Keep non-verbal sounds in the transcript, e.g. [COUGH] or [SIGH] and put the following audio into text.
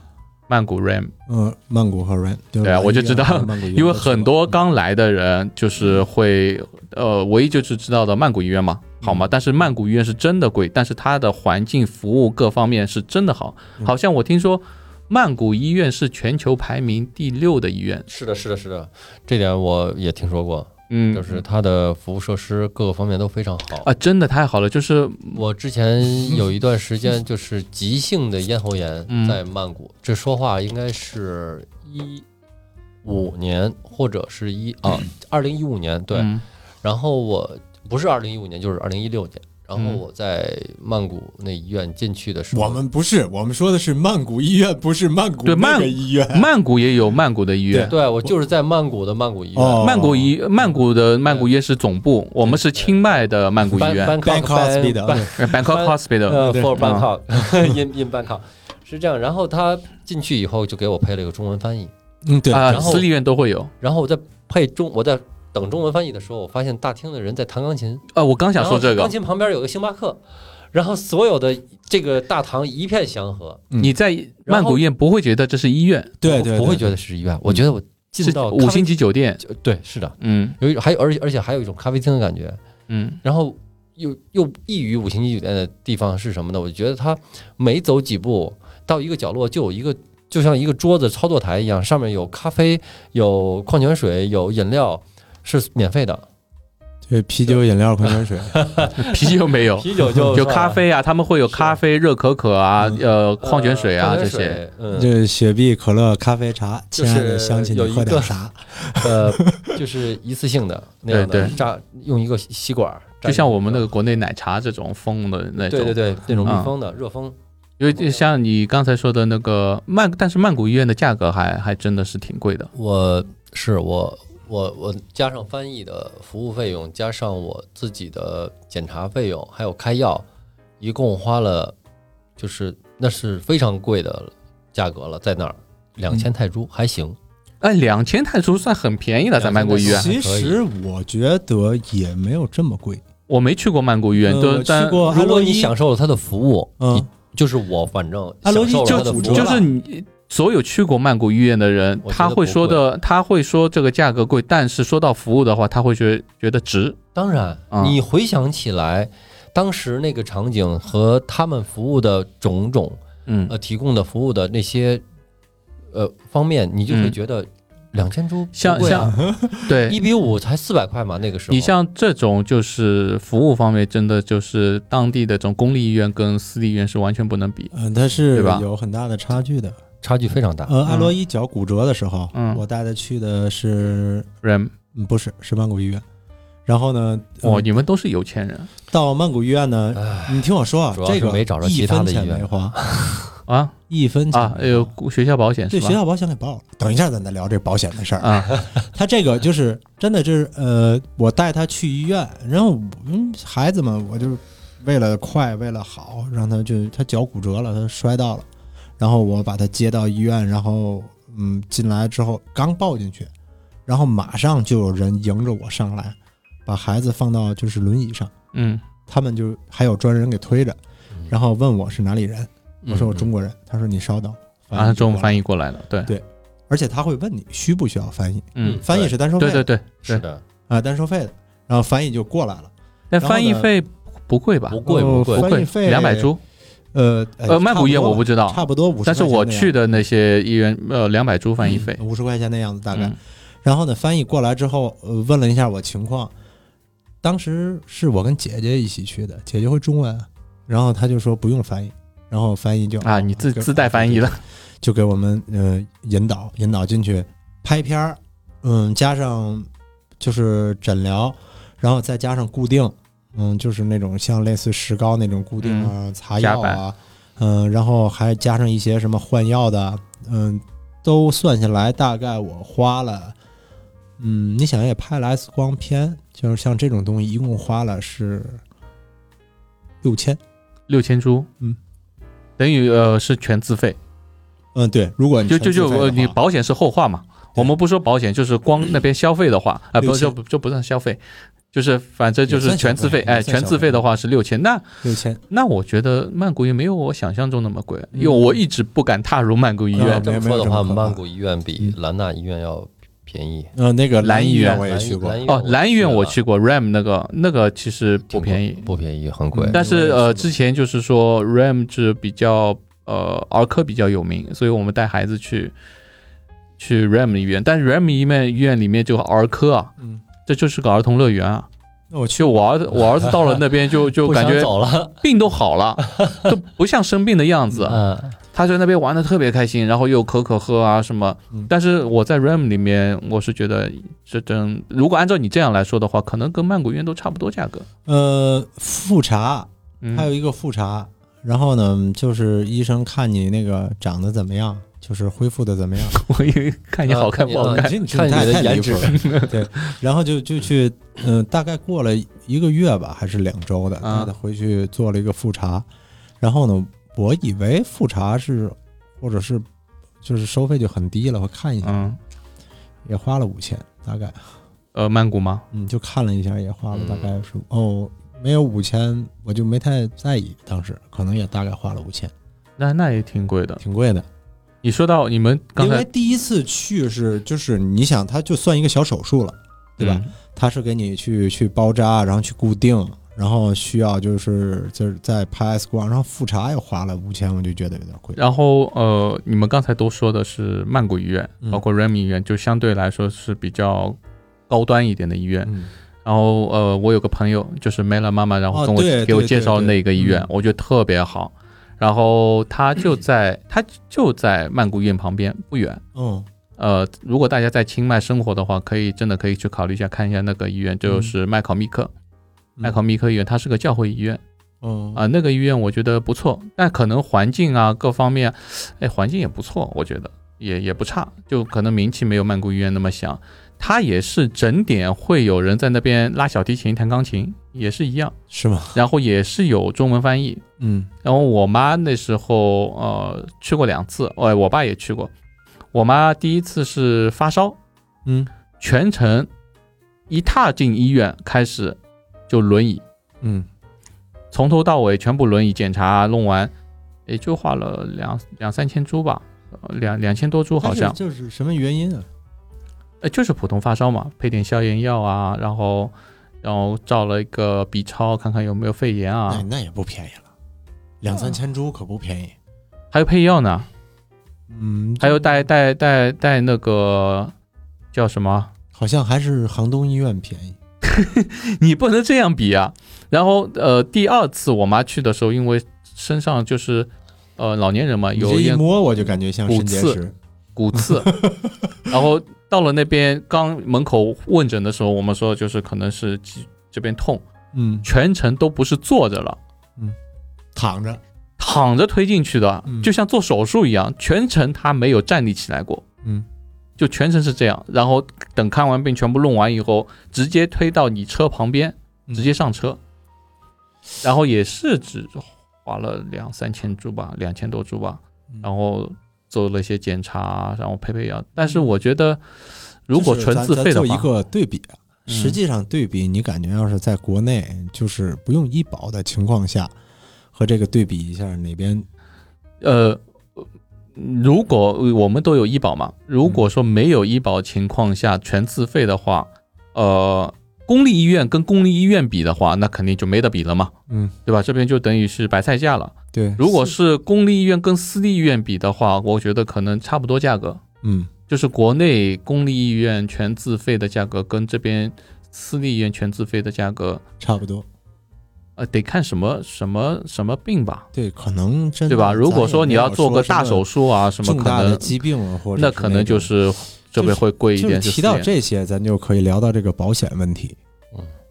曼谷 RAM，嗯，曼谷和 Rain，对啊我就知道曼谷医院因为都去过很多刚来的人就是会呃，唯一就是知道的曼谷医院嘛，好嗯嘛。但是曼谷医院是真的贵，但是它的环境、服务各方面是真的好，嗯好像我听说曼谷医院是全球排名第六的医院， [LAUGHS] 是的，是的，是的，这点我也听说过，嗯，就是它的服务设施各个方面都非常好。啊，真的太好了，就是我之前有一段时间就是急性的咽喉炎嗯，在曼谷，这说话应该是一五年或者是一啊二零一五年对，嗯然后我不是二零一五年就是二零一六年，然后我在曼谷那医院进去的时候，我们不是，我们说的是曼谷医院，不是曼谷对那曼个医 [LAUGHS] 院。曼谷也有曼谷的医院，对我就是在曼谷的曼谷医院。哦曼谷医曼谷的曼谷医院是总部，我们是清迈的曼谷医班院班 Bangkok Hospital，对 （Bangkok 呃 Hospital）。 ，for 嗯 Bangkok [LAUGHS] in in Bangkok 是这样。然后他进去以后就给我配了一个中文翻译，嗯，对，啊，然后私立医院都会有。然后我在配中，我在等中文翻译的时候，我发现大厅的人在弹钢琴，呃，我刚想然后说这钢个，琴旁边有个星巴克，然后所有的这个大堂一片祥和，嗯你在曼谷医院不会觉得这是医院，对我对，不会觉得得是医院，我觉得我进是到五星级，级酒店。就对，是的，嗯有一还有而且而且还有一种咖啡厅的感觉。嗯，然后又又异于五星级酒店的地方是什么呢？我觉得它每走几步到一个角落就有一个，就像一个桌子操作台一样，上面有咖啡、有矿泉水、有饮料，是免费的。这啤酒、饮料、矿泉水，啤酒没有， [LAUGHS] 啤酒就有咖啡啊，他们会有咖啡、热可可啊，呃，矿泉水啊嗯矿这泉水些。， [LAUGHS] 嗯，这雪碧、可乐、咖啡、茶，就亲爱的是乡亲，有你一喝点个啥？呃，就是一次性的那样对的对扎，用一个吸管儿，就像我们那个个国内奶茶这种风的那种，对对对那种密嗯封的热风，因为就像你刚才说的那个曼，但是曼谷医院的价格还还真的是挺贵的。我是我我我加上翻译的服务费用，加上我自己的检查费用，还有开药，一共花了，就是那是非常贵的价格了，在那儿两嗯千泰铢还行，哎，两千泰铢算很便宜了，在曼谷医院还。可其以实我觉得也没有这么贵。我没去过曼谷医院，嗯都我但去过如安果洛你伊，享受了他的服务，嗯你就是我反正啊享罗辑受了就他的服务，主张就了是你所有去过曼谷医院的人，我觉得他会说的，他会说这个价格贵，但是说到服务的话，他会觉觉得值。当然，啊嗯你回想起来，当时那个场景和他们服务的种种，嗯，呃，提供的服务的那些呃方面，你就会嗯觉得两千株像像啊 [LAUGHS] 一对，比五才四百块嘛，那个时候你像这种就是服务方面，真的就是当地的这种公立医院跟私立医院是完全不能比。嗯，它是对吧有很大的差距的。差距非常大。呃，安罗伊脚骨折的时候，嗯我带他去的是，人嗯不是是曼谷医院。然后呢，嗯哦，你们都是有钱人到曼谷医院呢，唉你听我说啊主，要这是个没找着一其他分的医钱院哎没花，啊一分钱啊！没有花学校保险对是学吧？校保险给报了。等一下，咱再聊这保险的事儿。啊，他这个就是真的，就是呃，我带他去医院，然后嗯，孩子嘛，我就是为了快，为了好，让他就他脚骨折了，他摔到了，然后我把他接到医院，然后嗯，进来之后刚抱进去，然后马上就有人迎着我上来，把孩子放到就是轮椅上， [LAUGHS] 嗯，他们就还有专人给推着，然后问我是哪里人，我说我中国国人，他说你稍等，嗯啊，中文翻译，译过来了，对，而且他会问你需不需要翻译，嗯嗯，翻译是单收费对的。对对是对，的，啊，单收费的，然后翻译就过来了。但然后翻译呢费不贵吧？不贵哦不贵不翻译贵，费两百铢。呃呃，曼谷医院我不知道，差不多五十，但是我去的那些医院，呃，两百铢翻译费，嗯五十块钱那样子大概。嗯然后呢，翻译过来之后，呃，问了一下我情况，当时是我跟姐姐一起去的，姐姐会中文，啊然后她就说不用翻译，然后翻译就啊，你自给自带翻译了，就给我们呃引导引导进去拍片儿，嗯，加上就是诊疗，然后再加上固定，嗯，就是那种像类似石膏那种固定啊、擦药夹啊，嗯，然后还加上一些什么换药的，嗯，都算下来大概我花了。嗯，你想也拍了 X 光片，就是像这种东西，一共花了是六千。 [LAUGHS] 六千铢，嗯，等于呃是全自费，嗯，对，如果你就全就自就费的呃你话保险是后话嘛，我们不说保险，就是光那边消费的话，啊，不6000就不就不算消费，就是反正就也是算消全自费，费哎，也算全消自费费的话是六千，那六千，那我觉得曼谷也没有我想象中那么贵，因为嗯我一直不敢踏入曼谷医嗯院，这么没说有这的么话，可怕曼谷医院比嗯兰纳医院要便宜。呃，那个蓝蓝医院我也蓝去过，蓝医哦，蓝医院我了去过，RAM 那个那个其实不挺便宜，不便宜，很贵嗯。但是我也呃，是之前就是说 RAM 是比较呃儿科比较有名，所以我们带孩子去去 RAM 医院，但是 RAM 医院医院里面就儿科啊，嗯，这就是个儿童乐园啊。那我去就我儿子，我儿子到了那边就就不感想觉走了，病都好了， [LAUGHS] 都不像生病的样子。嗯，他在那边玩的特别开心，然后又有可可喝啊什么嗯。但是我在 RAM 里面，我是觉得这真，如果按照你这样来说的话，可能跟曼谷医院都差不多价格。呃复查，嗯，还有一个复查，然后呢就是医生看你那个长得怎么样，就是恢复的怎么样， [LAUGHS] 我以为看你好看不好啊看你。这你这 [LAUGHS] 看你太的太颜离谱了，对，然后就就去，嗯、大概过了一个月吧，还是两周的，啊带他回去做了一个复查，然后呢，我以为复查是或者是就是收费就很低了，我看一啊下、嗯，也花了五千，大概。呃，曼谷吗？嗯，就看了一下，也花嗯了大概是、哦，没有五千，我就没太在意，当时可能也大概花了五千，那那也挺贵的。挺贵的。你说到你们刚因才为第一次去是就是你嗯想，它就算一个小手术了，对吧？？它是给你去去包扎，然后去固定，然后需要就是就是在拍 S 广上复查又花了五千，我就觉得有点亏。然后呃，你们刚才都说的是曼谷医院，嗯包括 Remy 医院，就相对来说是比较高端一点的医院。嗯，然后呃，我有个朋友就是 Mela 妈妈，然后哦跟我、对给我对介对绍对那个医院，嗯我觉得特别好。然后他就 [CLEARS THROAT] 在他就在曼谷医院旁边不远。嗯，呃，如果大家在清迈生活的话，可以真的可以去考虑一下，看一下那个医院，就是嗯麦考密克，麦考密克医院，它是个教会医院嗯啊、那个医院我觉得不错，但可能环境啊各方面，哎，环境也不错，我觉得也也不差，就可能名气没有曼谷医院那么响。它也是整点会有人在那边拉小提琴、弹钢琴，也是一样，是吗？然后也是有中文翻译，嗯然后我妈那时候呃去过两次，哎，我爸也去过。我妈第一次是发烧，嗯全程一踏进医院开始就轮椅，嗯，从头到尾全部轮椅检查弄完，也就花了两两三千株吧，呃两两千多株好像，就是什么原因啊？呃，就是普通发烧嘛，配点消炎药啊，然后然后照了一个 B 超，看看有没有肺炎啊，嗯那那也不便宜了，两三千株可不便宜。还有配药呢，嗯，还有带带带带那个叫什么？好像还是杭东医院便宜。你不能这样比啊。然后呃，第二次我妈去的时候，因为身上就是呃老年人嘛，你有这一一点摸我就感觉像骨肾结刺石。[LAUGHS] 骨刺，然后到了那边刚门口问诊的时候，我们说就是可能是脊这边痛，嗯，全程都不是坐着了。躺着。躺着推进去的嗯，就像做手术一样，全程他没有站立起来过，嗯，就全程是这样。然后等看完病全部弄完以后，直接推到你车旁边，嗯直接上车，然后也是只花了两三千株吧，两千多株吧，嗯然后做了一些检查，然后配配药。但嗯是我觉得，如果就是纯咱自费的咱做一话，个对比啊，嗯实际上对比，你感觉要是在国内，就是不用医保的情况下，和这个对比一下，哪边呃。如果我们都有医保嘛，如果说没有医保情况下全自费的话，呃，公立医院跟公立医院比的话，那肯定就没得比了嘛，嗯，对吧？这边就等于是白菜价了。对，如果是公立医院跟私立医院比的话，我觉得可能差不多价格，嗯就是国内公立医院全自费的价格跟这边私立医院全自费的价格，差不多，呃，得看什么什么什么病吧，对，可能真的对吧？如果说说你要做个大手术，术啊什么，重可大的能疾病啊，或者那可能就种是这边会贵一就是点。提私到立这些，咱就可以聊到这个保险问题。嗯，